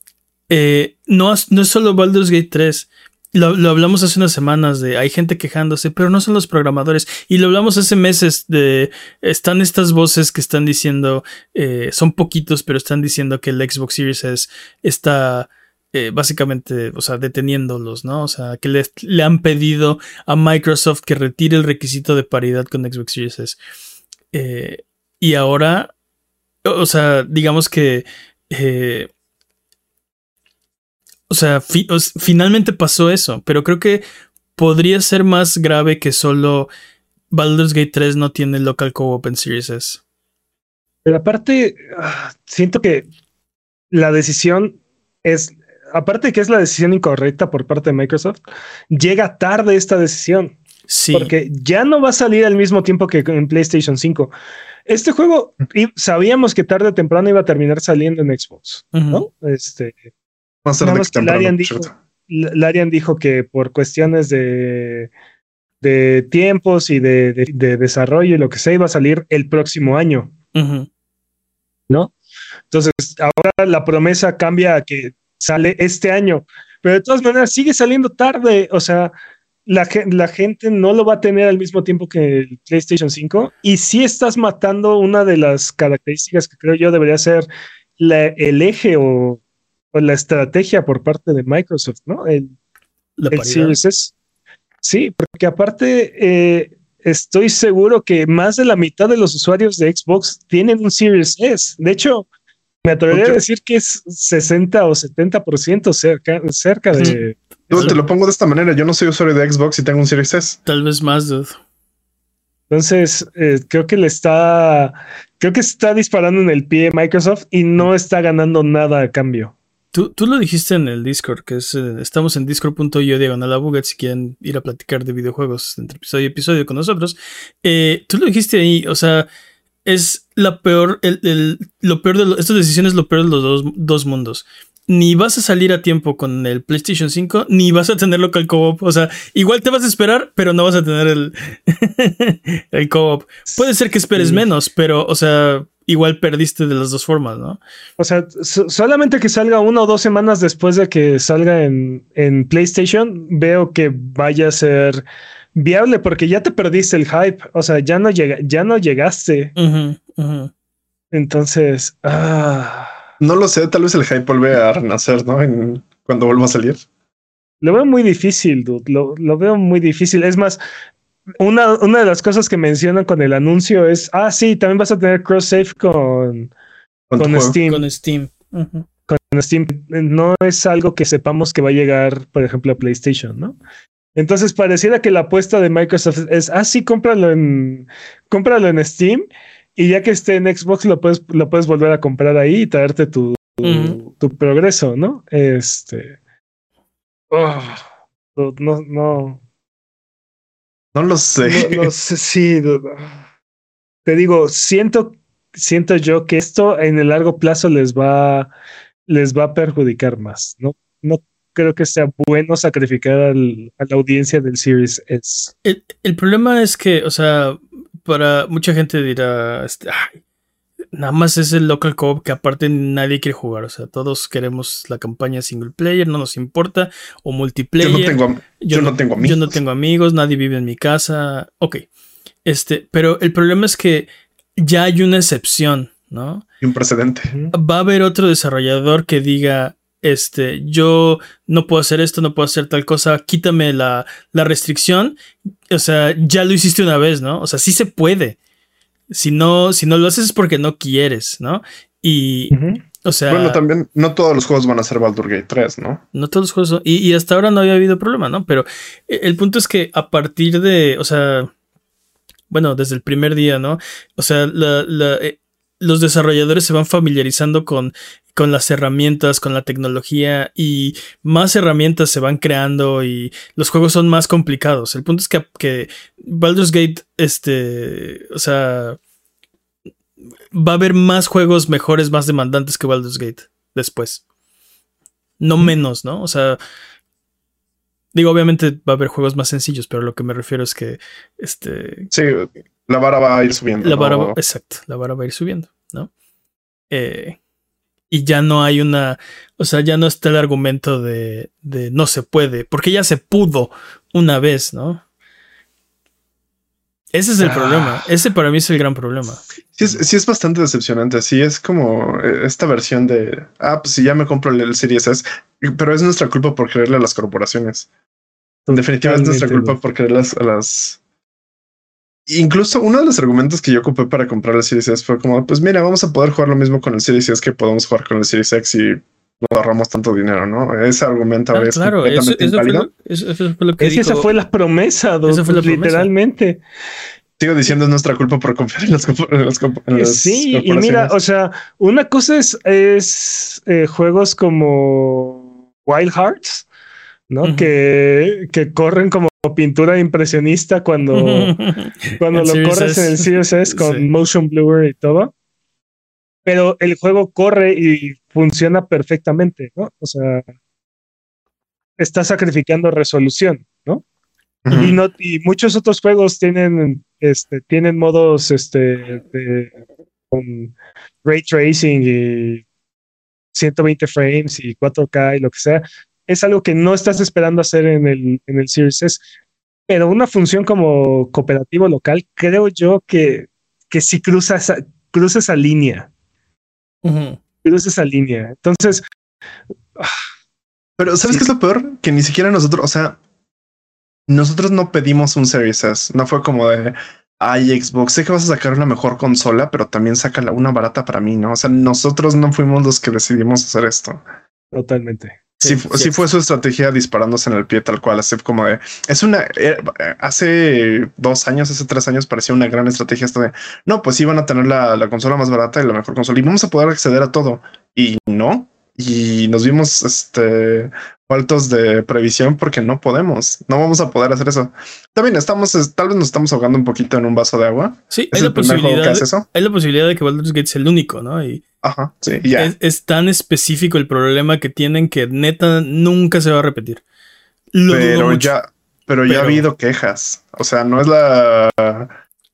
eh, no, es- no es solo Baldur's Gate 3. Lo, lo hablamos hace unas semanas de hay gente quejándose, pero no son los programadores. Y lo hablamos hace meses de están estas voces que están diciendo, eh, son poquitos, pero están diciendo que el Xbox Series S está eh, básicamente, o sea, deteniéndolos, ¿no? O sea, que le, han pedido a Microsoft que retire el requisito de paridad con Xbox Series S. Eh, y ahora, o sea, digamos que... o sea, fi- o s- finalmente pasó eso, pero creo que podría ser más grave que solo Baldur's Gate 3 no tiene local co-op en Series S. Pero aparte, ah, siento que la decisión es, aparte de que es la decisión incorrecta por parte de Microsoft, llega tarde esta decisión. Sí. Porque ya no va a salir al mismo tiempo que en PlayStation 5. Este juego sabíamos que tarde o temprano iba a terminar saliendo en Xbox. ¿no? Este, Que Larian dijo- Larian que por cuestiones de, de tiempos y de, de- de desarrollo y lo que sea, iba a salir el próximo año. ¿no? Entonces, ahora la promesa cambia a que sale este año, pero de todas maneras sigue saliendo tarde, o sea, la, gen- la gente no lo va a tener al mismo tiempo que el PlayStation 5 y sí estás matando una de las características que creo yo debería ser la- el eje o, o la estrategia por parte de Microsoft, ¿no? El, La el. Series S. Sí, porque aparte eh, estoy seguro que más de la mitad de los usuarios de Xbox tienen un Series S. De hecho, me atrevería a decir que es 60 o 70% cerca, cerca de... Yo te lo pongo de esta manera. Yo no soy usuario de Xbox y tengo un Series S. Tal vez más, dude. Entonces, eh, creo que le está, creo que está disparando en el pie Microsoft y no está ganando nada a cambio. Tú, tú lo dijiste en el Discord, que es, eh, estamos en discord.io diagonal a Buget, si quieren ir a platicar de videojuegos entre episodio y episodio con nosotros. Eh, tú lo dijiste ahí, o sea, es la peor, el, el- lo peor de lo- estas decisiones es lo peor de los dos, dos mundos. Ni vas a salir a tiempo con el PlayStation 5, ni vas a tener local co-op. O sea, igual te vas a esperar, pero no vas a tener el, el co-op. Puede ser que esperes menos, pero, o sea, igual perdiste de las dos formas, ¿no? O sea, so- solamente que salga una o dos semanas después de que salga en, en PlayStation, veo que vaya a ser viable porque ya te perdiste el hype. O sea, ya no llega, ya no llegaste. Entonces, ah, No lo sé, tal vez el hype vuelve a renacer, ¿no? En- cuando vuelva a salir. lo veo muy difícil, dude. Lo, lo veo muy difícil. Es más, una, una de las cosas que mencionan con el anuncio es, ah, sí, también vas a tener cross-save con, Con. Steam. Con Steam. Con Steam no es algo que sepamos que va a llegar, por ejemplo, a PlayStation, ¿no? Entonces pareciera que la apuesta de Microsoft es, ah, sí, cómpralo en, cómpralo en Steam y ya que esté en Xbox lo puedes, lo puedes volver a comprar ahí y traerte tu, tu, progreso, ¿no? Este. oh, no, no, no, lo sé. no, no sé, sí. no, no. Te digo, siento, siento yo que esto en el largo plazo les va, les va a perjudicar más. No, no creo que sea bueno sacrificar al- a la audiencia del Series S. El, el problema es que, o sea, para mucha gente dirá, este, "Ay, nada más es el local co-op que aparte nadie quiere jugar. O sea, todos queremos la campaña single player, no nos importa, o Yo multiplayer. no tengo, yo no tengo amigos. Yo no tengo amigos, nadie vive en mi casa. Ok. Este, pero el problema es que ya hay una excepción, ¿no? Y un precedente. Va a haber otro desarrollador que diga, este, yo no puedo hacer esto, no puedo hacer tal cosa, quítame la, la restricción. O sea, ya lo hiciste una vez, ¿no? O sea, sí se puede. Si no, si no lo haces es porque no quieres, ¿no? Y, o sea. Bueno, también no todos los juegos van a ser Baldur Gate 3, ¿no? No todos los juegos. y, y, hasta ahora no había habido problema, ¿no? Pero e, el punto es que a partir de. O sea. Bueno, desde el primer día, ¿no? O sea, la, la, eh, los desarrolladores se van familiarizando con, con las herramientas, con la tecnología y más herramientas se van creando y los juegos son más complicados. El punto es que, que Baldur's Gate, este, o sea, va a haber más juegos mejores, más demandantes que Baldur's Gate después. No menos, ¿no? O sea, digo, obviamente va a haber juegos más sencillos, pero lo que me refiero es que, este... Sí, la vara va a ir subiendo. La vara, ¿no? exacto, la vara va a ir subiendo, ¿no? Eh, y ya no hay una, o sea, ya no está el argumento de, de no se puede, porque ya se pudo una vez, ¿no? Ese es el ah. problema. Ese para mí es el gran problema. Sí es, sí es, bastante decepcionante. Sí, es como eh, esta versión de, ah, pues si ya me compro el, Series S, pero es nuestra culpa por creerle a las corporaciones. En definitiva es nuestra culpa por creerle a las... Incluso uno de los argumentos que yo ocupé para comprar el Series S fue como, pues mira, vamos a poder jugar lo mismo con el Series S que podemos jugar con el Series X y no ahorramos tanto dinero, ¿no? Ese argumento ah, es claro, completamente eso, eso Fue lo, eso, eso, fue lo que Esa fue la promesa, dos, fue la literalmente. Promesa. Sigo diciendo es nuestra culpa por confiar en las, en las, en las Sí, y mira, o sea, una cosa es, es eh, juegos como Wild Hearts, ¿no? Uh -huh. que, que corren como pintura impresionista cuando, cuando lo corres en el Series S con sí. Motion Blur y todo. Pero el juego corre y funciona perfectamente, ¿no? O sea, está sacrificando resolución, ¿no? Uh -huh. y, no y muchos otros juegos tienen, este, tienen modos este, de, con ray tracing y 120 frames y 4K y lo que sea. Es algo que no estás esperando hacer en el, en el Series S. Pero una función como cooperativo local, creo yo que, que sí cruza esa, cruza esa línea. Uh -huh. Cruza esa línea. Entonces. Pero ¿sabes sí. qué es lo peor? Que ni siquiera nosotros, o sea, nosotros no pedimos un Series S. No fue como de, ay, Xbox, sé que vas a sacar una mejor consola, pero también saca una barata para mí, ¿no? O sea, nosotros no fuimos los que decidimos hacer esto. Totalmente. Sí, sí, sí, fue su estrategia disparándose en el pie tal cual, así como de, es una, eh, hace dos años, hace tres años parecía una gran estrategia esto de, no, pues iban a tener la, la consola más barata y la mejor consola y vamos a poder acceder a todo. Y no, y nos vimos este faltos de previsión porque no podemos, no vamos a poder hacer eso. También estamos, tal vez nos estamos ahogando un poquito en un vaso de agua. Sí, hay la, posibilidad, hay la posibilidad de que Baldur's Gate es el único, ¿no? Y Ajá, sí, ya. Es, es, tan específico el problema que tienen que neta nunca se va a repetir. Lo pero ya, pero, pero ya ha habido quejas. O sea, no es la